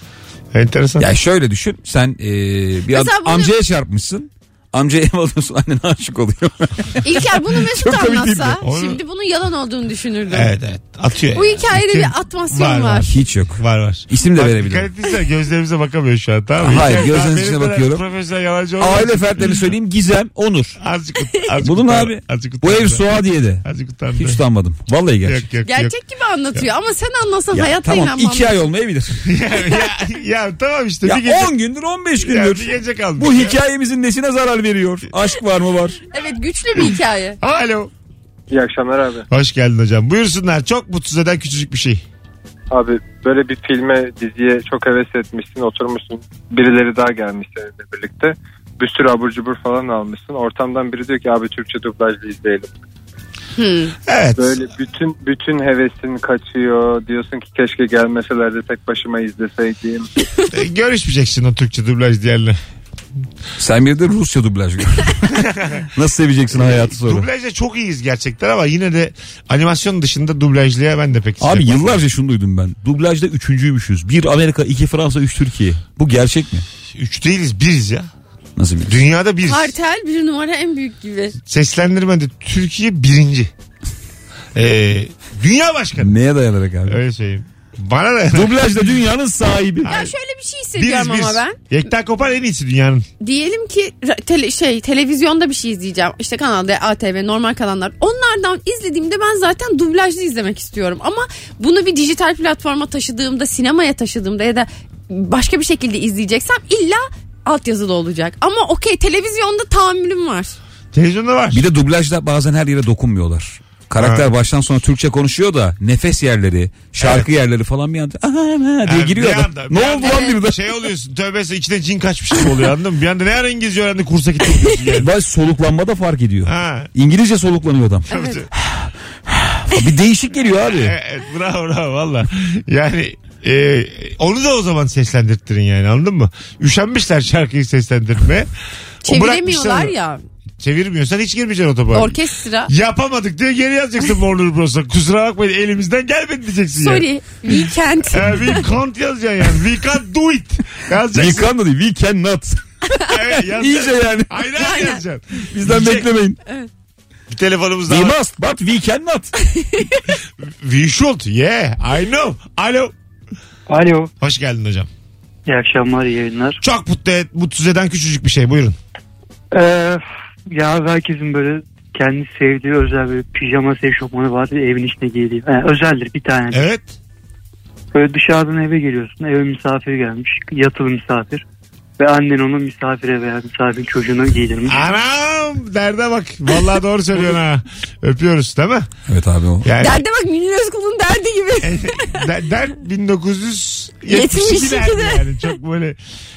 Enteresan. Ya şöyle düşün sen e, bir ad- Mesela bunu- amcaya çarpmışsın. Amcaya ev alıyorsun annen aşık oluyor. İlker bunu Mesut Çok komik değil mi? anlatsa Onu- şimdi bunun yalan olduğunu düşünürdüm. Evet evet. Atıyor. Bu hikayede bir atmasyon atmasyon var. Hiç yok. Var var. İsim de Bak, verebilirim. Dikkat ettiysen gözlerimize bakamıyor şu an tamam mı? Hayır, İlker, gözlerinizin ben benim içine kadar bakıyorum. Profesyonel yalancı olmam. Aile fertlerini söyleyeyim Gizem, Onur. Azıcık, azıcık Bunun utan- abi. Azıcık Bu ev utandı. Suadiye'de. Azıcık utandı. Hiç utanmadım. Vallahi gerçek. Yok yok yok. Gerçek gibi anlatıyor ama sen anlasan Ya, hayatta tamam inanmam. iki ay olmayabilir. ya, ya tamam işte ya bir gece. 10 gündür 15 ya, gündür. bir gece kaldı. Bu hikayemizin nesine zarar veriyor? Aşk var mı var? Evet güçlü bir hikaye. Alo. İyi akşamlar abi. Hoş geldin hocam. Buyursunlar. Çok mutsuz eden küçücük bir şey. Abi böyle bir filme diziye çok heves etmişsin oturmuşsun. Birileri daha gelmiş seninle birlikte. Bir sürü abur cubur falan almışsın. Ortamdan biri diyor ki abi Türkçe dublajlı izleyelim. Evet. Böyle bütün bütün hevesin kaçıyor. Diyorsun ki keşke gelmeseler de tek başıma izleseydim. E, Görüşmeyeceksin o Türkçe dublaj diğerle. Sen bir de Rusya dublaj gör. Nasıl seveceksin hayatı sonra? Dublajda çok iyiyiz gerçekten ama yine de animasyon dılında dublajlıya ben de pek sıcak Abi bakmam. yıllarca şunu duydum ben. Dublajda üçüncüymüşüz. Bir Amerika, iki Fransa, üç Türkiye. Bu gerçek mi? Üç değiliz biriz ya. Nasıl bir? Dünyada biriz. Kartel bir numara en büyük gibi. Seslendirmede Türkiye birinci. Ee, dünya başkanı. Neye dayanarak abi? Öyle söyleyeyim. Bana da Dublajda dünyanın sahibi. Ya şöyle bir şey biriz hissediyorum ama biriz. ben. Yekta Kopar en iyisi dünyanın. Diyelim ki ra- tele- şey televizyonda bir şey izleyeceğim. İşte kanalda ATV normal kanallar. Onlardan izlediğimde ben zaten dublajlı izlemek istiyorum. Ama bunu bir dijital platforma taşıdığımda, sinemaya taşıdığımda ya da başka bir şekilde izleyeceksem illa altyazılı olacak. Ama okey televizyonda tahammülüm var. Televizyonda var. Bir de dublajda bazen her yere dokunmuyorlar. Karakter baştan sona Türkçe konuşuyor da nefes yerleri, şarkı yerleri falan bir anda "Aha, aha" diye Yani giriyor bir adam. anda- bir ne oldu anda- lan bir de? Şey oluyorsun tövbesi içine cin kaçmış gibi oluyor anladın mı? Bir anda ne ara İngilizce öğrendi kursa gitti. oluyorsun yani. Baş soluklanma da fark ediyor. Ha. İngilizce soluklanıyor adam. Evet. Bir değişik geliyor abi. Evet, bravo bravo valla. Yani e, onu da o zaman seslendirttirin yani anladın mı? Üşenmişler şarkıyı seslendirmeye. O bırakmışlar Çeviremiyorlar onu. ya. Çevirmiyorsan hiç girmeyeceksin otobüse. Orkestra. Yapamadık diye geri yazacaksın Warner Bros'a. Kusura bakmayın elimizden gelmedi diyeceksin yani. Sorry. Weekend. Ha, we can't yazacaksın yani. We can't do it. Yazacaksın. can da değil, we cannot. Evet, yazacaksın. İyice yani. Aynen yazacaksın. Bizden Diyecek. beklemeyin. Bir telefonumuz daha We var. must but we cannot. We should. Yeah. I know. Alo. Alo. Hoş geldin hocam. İyi akşamlar, iyi yayınlar. Çok mutlu et, mutsuz eden küçücük bir şey. Buyurun. Ee, ya herkesin böyle kendi sevdiği özel bir pijama eşofmanı var ve evin içine giydiği. Yani özeldir bir tane. Evet. Böyle dışarıdan eve geliyorsun. Eve misafir gelmiş. Yatılı misafir. Ve annen onu misafire veya misafirin çocuğuna giydirmiş. Anam derde bak. Vallahi doğru söylüyorsun ha. Öpüyoruz değil mi? evet abi o. Yani Derde bak Münir Özkul'un derdi gibi. der, der 1972 72'de. derdi yani. Çok böyle